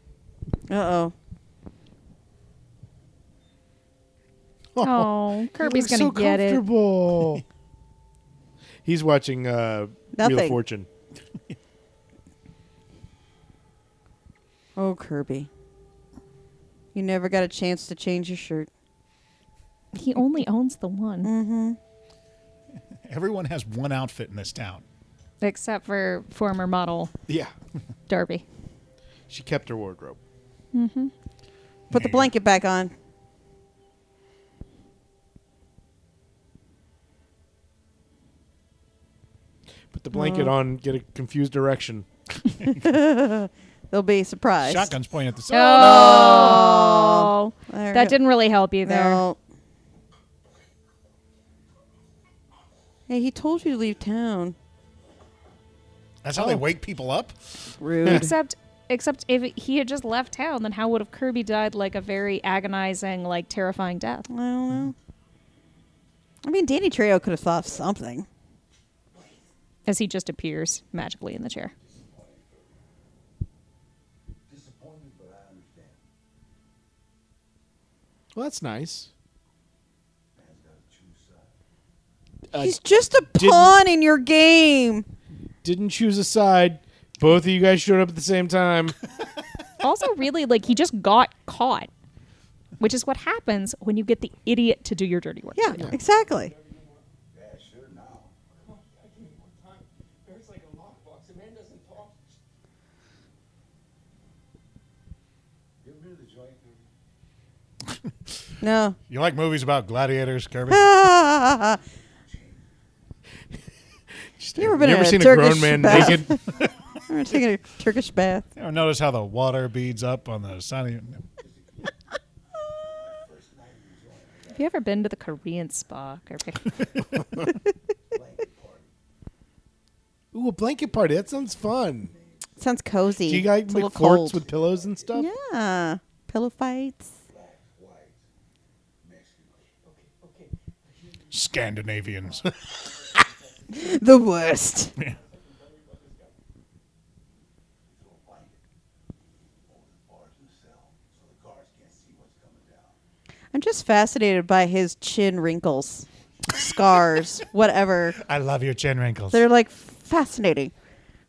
Uh oh. Oh, Kirby's Looks gonna so get it. comfortable. He's watching uh, Wheel of Nothing. Fortune. Oh, Kirby. You never got a chance to change your shirt. He only owns the one, Everyone has one outfit in this town. except for former model Yeah, Darby. she kept her wardrobe. Put the Yeah. blanket back on. Put the blanket on. Get a confused direction. They'll be surprised. Shotguns pointing at the sun. Oh, There that go- didn't really help either. No. Hey, he told you to leave town. That's Oh. how they wake people up. Rude. Except, except if he had just left town, then how would have Kirby died like a very agonizing, like terrifying death? I don't know. I mean, Danny Trejo could have thought of something. As he just appears magically in the chair. Disappointed, but I understand. Well, that's nice. Man's gotta choose sides. He's just a didn't- pawn in your game. Didn't choose a side. Both of you guys showed up at the same time. also, really, like he just got caught, which is what happens when you get the idiot to do your dirty work. Yeah, exactly. Yeah, sure now. There's like a lockbox. A man doesn't talk. Give me the joint. No. You like movies about gladiators, Kirby? Ah, Just- You ever been in a seen a Turkish grown man bath? naked? I'm taking a Turkish bath. You ever notice how the water beads up on the side of your. Have you ever been to the Korean spa, Kirby? Ooh, a blanket party. That sounds fun. Sounds cozy. Do you guys it's a make little forts cold. with pillows and stuff? yeah, pillow fights. Scandinavians. The worst. I'm just fascinated by his chin wrinkles, scars, whatever. I love your chin wrinkles. They're like fascinating.